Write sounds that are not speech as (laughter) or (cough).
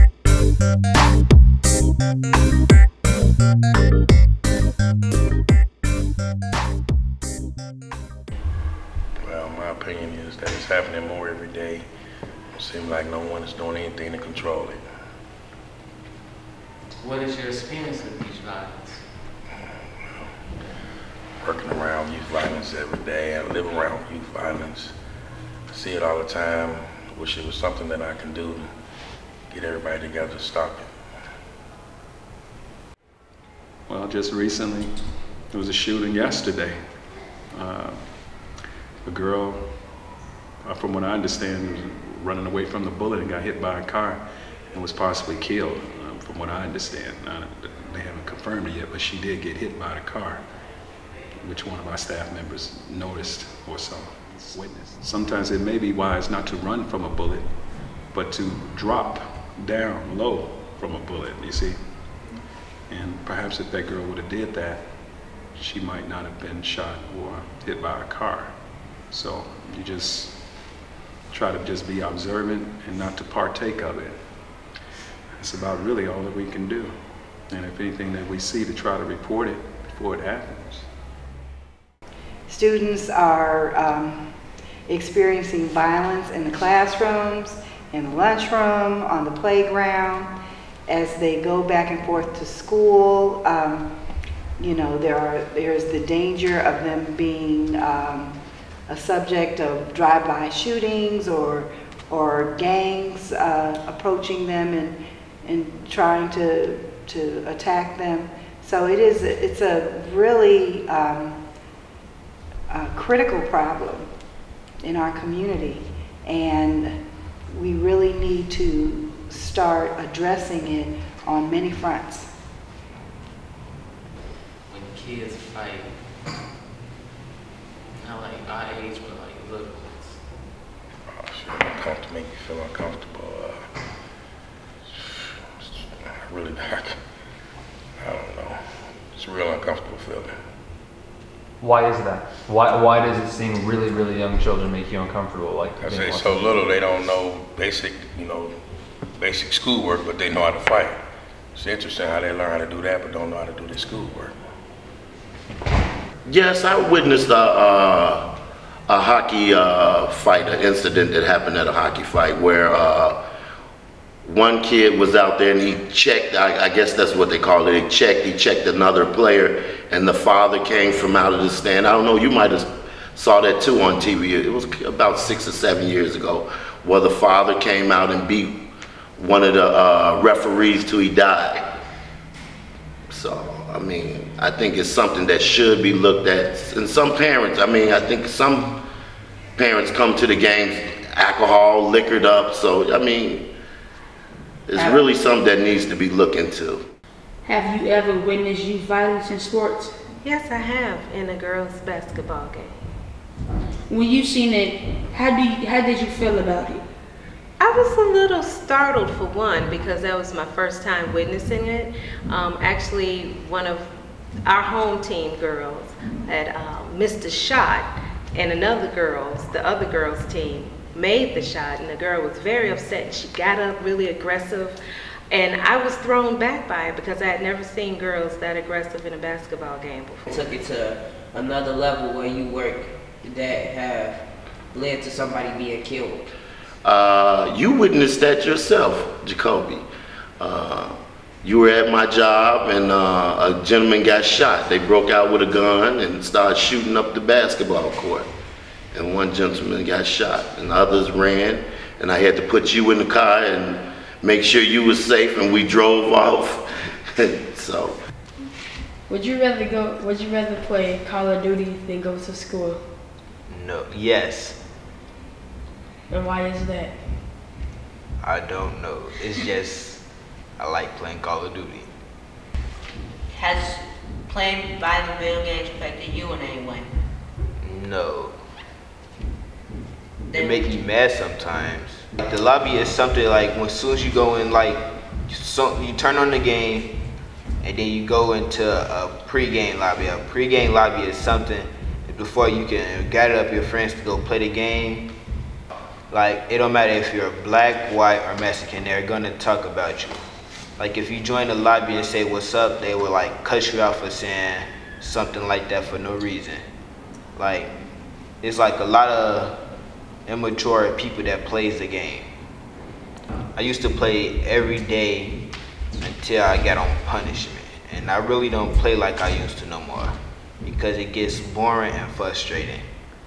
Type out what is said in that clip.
no one is doing anything to control it. What is your experience with beach violence? Working around youth violence every day. I live around youth violence. I see it all the time. Wish it was something that I can do to get everybody together to stop it. Well, just recently, there was a shooting yesterday. Uh, a girl, uh, from what I understand, was running away from the bullet and got hit by a car and was possibly killed, um, from what I understand. Uh, they haven't confirmed it yet, but she did get hit by the car, which one of our staff members noticed or saw, witnessed. Sometimes it may be wise not to run from a bullet, but to drop down low from a bullet, you see? And perhaps if that girl would have did that, she might not have been shot or hit by a car. So you just try to just be observant and not to partake of it. That's about really all that we can do. And if anything that we see, to try to report it before it happens. Students are um, experiencing violence in the classrooms, in the lunchroom, on the playground, as they go back and forth to school. Um, you know, there are there's the danger of them being um, a subject of drive-by shootings or or gangs uh, approaching them and and trying to to attack them. So it is it's a really um, a critical problem in our community, and we really need to start addressing it on many fronts. When kids fight, not like our age, but like little ones. Oh, shit, uncomfortable, make me feel uncomfortable. Uh, I really, I don't know. It's a real uncomfortable feeling. Why is that? Why, why does it seem really, really young children make you uncomfortable? Like I say so little they don't know basic, you know, basic schoolwork, but they know how to fight. It's interesting how they learn how to do that, but don't know how to do their schoolwork. Yes, I witnessed a, uh, a hockey uh, fight, an incident that happened at a hockey fight where uh, one kid was out there and he checked, I, I guess that's what they call it, he checked, he checked another player and the father came from out of the stand. I don't know, you might have saw that too on TV. It was about six or seven years ago where the father came out and beat one of the uh, referees till he died. So, I mean, I think it's something that should be looked at. And some parents, I mean, I think some parents come to the games alcohol, liquored up. So, I mean, it's really something that needs to be looked into. Have you ever witnessed youth violence in sports? Yes, I have in a girls' basketball game. When you seen it, how do you, how did you feel about it? I was a little startled for one because that was my first time witnessing it. Um, actually, one of our home team girls had um, missed a shot, and another girls, the other girls' team, made the shot, and the girl was very upset. And she got up really aggressive, and I was thrown back by it because I had never seen girls that aggressive in a basketball game before. took it to another level where you work that have led to somebody being killed. Uh, you witnessed that yourself, Jacoby. Uh, you were at my job and uh, a gentleman got shot. They broke out with a gun and started shooting up the basketball court. And one gentleman got shot and others ran. And I had to put you in the car and make sure you were safe and we drove off. (laughs) so, Would you rather go? Would you rather play Call of Duty than go to school? No, yes. And why is that? I don't know. It's just I like playing Call of Duty. Has playing violent video games affected you in any way? No. it make you mad sometimes. Like the lobby is something like when as soon as you go in, like so you turn on the game, and then you go into a pre-game lobby. A pre-game lobby is something before you can gather up your friends to go play the game. Like it don't matter if you're black, white, or Mexican, they're gonna talk about you. Like if you join the lobby and say what's up, they will like cut you out for saying something like that for no reason. Like it's like a lot of immature people that plays the game. I used to play every day until I got on punishment. And I really don't play like I used to no more because it gets boring and frustrating.